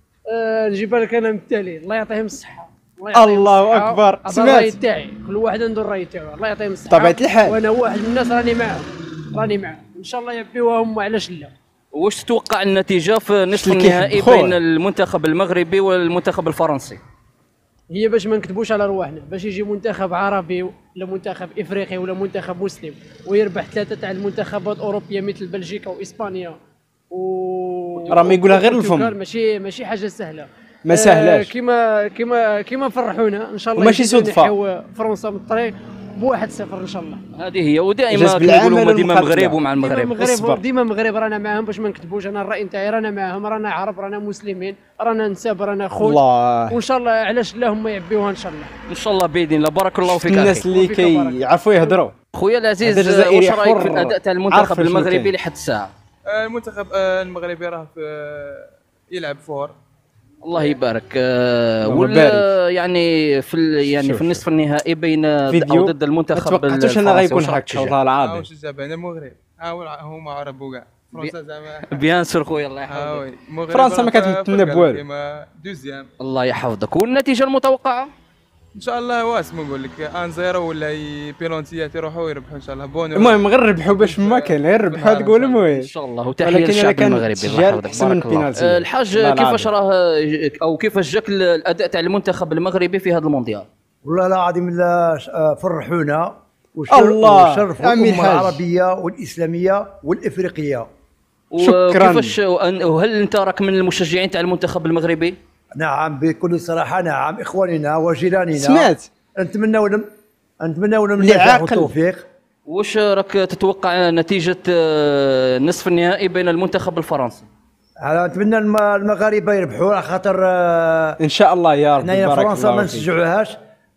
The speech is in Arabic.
آه نجيبها لك أنا مثالي الله يعطيهم الصحة. الله, الله أكبر. سمعت. الرأي تاعي. كل واحد عنده الرأي تاعو. الله يعطيهم الصحة. طبيعة الحال. وأنا واحد من الناس راني معاهم. راني معاهم. إن شاء الله يبيوها هم علاش لا؟ واش تتوقع النتيجة في نصف النهائي بين المنتخب المغربي والمنتخب الفرنسي؟ هي باش ما نكذبوش على رواحنا باش يجي منتخب عربي ولا منتخب إفريقي ولا منتخب مسلم ويربح ثلاثة تاع المنتخبات الاوروبيه مثل بلجيكا وإسبانيا و راه ما يقولها غير الفم. ماشي ماشي حاجة سهلة. ما سهلاش. آه كيما كيما كيما فرحونا إن شاء الله وماشي صدفة. فرنسا من الطريق. بواحد صفر إن شاء الله. هذه هي ودائما كنقولوا ديما مغرب ومع المغرب. المغرب ديما مغرب رانا معاهم باش ما نكذبوش أنا الرأي نتاعي رانا معاهم رانا عرب رانا مسلمين رانا نساب رانا خوت. الله وإن شاء الله علاش لا هم يعبيوها إن شاء الله. إن شاء الله بإذن الله. بارك الله فيك الناس اللي كيعرفوا يهضروا خويا العزيز واش رأيك في الأداء تاع المنتخب المغربي لحد الساعة؟ المنتخب المغربي راه يلعب فور. الله يبارك. آه ولا يعني في يعني في النصف النهائي بين أو ضد المنتخب ما توقعتوش أنا غيكون هكا والله العظيم واش زعما أنا المغرب هما عرب وكاع فرنسا زعما بيان سور خويا الله يحفظك. فرنسا ما كتمثلنا بوالو. دوزيام الله يحفظك. والنتيجة المتوقعة؟ إن شاء الله واسم نقول لك ان زيرو ولا بيلونتيات يروحوا ويربحوا إن شاء الله. بونو المهم غير ربحوا باش ما كان غير ربحوا تقول المهم. إن شاء الله. وتحية للشعب المغربي. الله الله الحاج كيفاش راه أو كيفاش جاك الأداء تاع المنتخب المغربي في هذا المونديال؟ والله العظيم لا فرحونا. الله. وشرفوا الأمة العربية والإسلامية والإفريقية. شكرا. كيفاش وهل أنت راك من المشجعين تاع المنتخب المغربي؟ نعم بكل صراحة نعم. إخواننا وجيراننا. سمعت. نتمنى ولم نتمنى ولم النجاح والتوفيق. واش راك تتوقع نتيجة نصف النهائي بين المنتخب الفرنسي؟ أنا نتمنى المغاربة يربحوا على خاطر إن شاء الله يا رب. حنايا فرنسا ما نشجعوهاش.